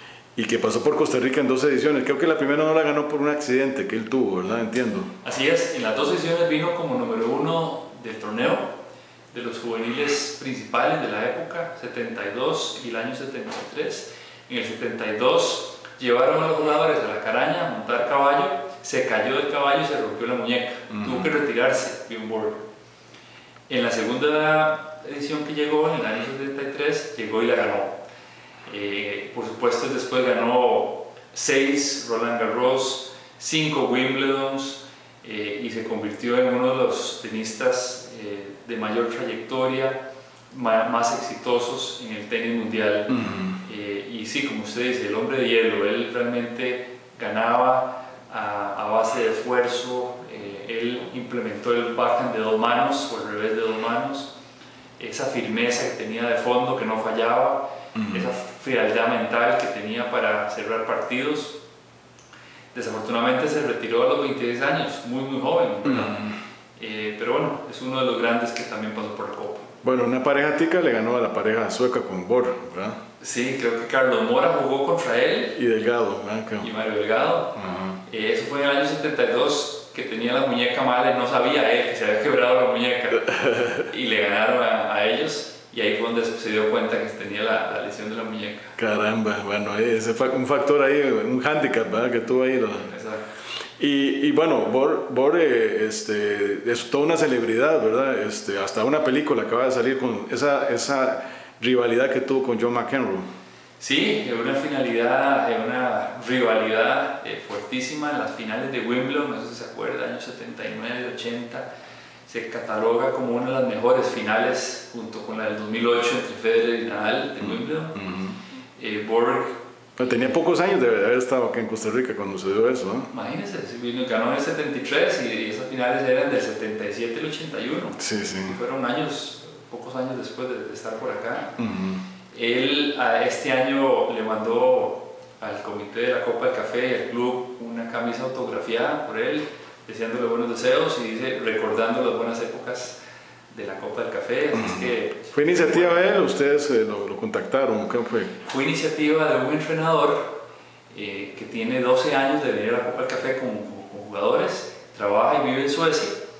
y que pasó por Costa Rica en dos ediciones. Creo que la primera no la ganó por un accidente que él tuvo, ¿verdad? Entiendo. Así es, en las dos ediciones vino como número uno del torneo de los juveniles principales de la época, 72 y el año 73. En el 72 llevaron a los jugadores a la caraña a montar caballo, se cayó del caballo y se rompió la muñeca. Tuvo que retirarse board. En la segunda edición que llegó, en el año 73, llegó y la ganó. Eh, por supuesto, después ganó 6 Roland Garros, 5 Wimbledons eh, y se convirtió en uno de los tenistas eh, de mayor trayectoria, más, exitosos en el tenis mundial. y sí, como usted dice, el hombre de hielo, él realmente ganaba a, a base de esfuerzo, él implementó el backhand de dos manos o el revés de dos manos, esa firmeza que tenía de fondo, que no fallaba, esa frialdad mental que tenía para cerrar partidos. Desafortunadamente se retiró a los 26 años, muy muy joven, eh, pero bueno, es uno de los grandes que también pasó por el Copa. Bueno, una pareja tica le ganó a la pareja sueca con Bor, ¿verdad? Sí, creo que Carlos Mora jugó contra él. Y Delgado, Y Mario Delgado. Eh, eso fue en el año 72, que tenía la muñeca mala y no sabía él que se había quebrado la muñeca. y le ganaron a, a ellos. Y ahí fue donde se dio cuenta que tenía la, la lesión de la muñeca. Caramba, bueno, ese fue un factor ahí, un handicap, ¿verdad? Que tuvo ahí. Exacto. Y, y, bueno, Bor, Bor eh, este, es toda una celebridad, ¿verdad? Este, hasta una película acaba de salir con esa, esa rivalidad que tuvo con John McEnroe. Sí, es una finalidad, es una rivalidad eh, fuertísima en las finales de Wimbledon, no sé si se acuerda, años 79, 80 se cataloga como una de las mejores finales junto con la del 2008 entre Federer y Nadal de Wimbledon. Eh, Borg tenía pocos años de haber estado aquí en Costa Rica cuando se dio eso, ¿no? Imagínense, ganó en el 73 y esas finales eran del 77 al 81. Sí, sí. fueron años, pocos años después de, estar por acá. Él a este año le mandó al comité de la Copa del Café y al club una camisa autografiada por él deseándole buenos deseos y dice recordando las buenas épocas de la Copa del Café. que, ¿Fue iniciativa de él ustedes eh, lo, contactaron? ¿Qué fue? Fue iniciativa de un entrenador eh, que tiene 12 años de venir a la Copa del Café con, jugadores, trabaja y vive en Suecia,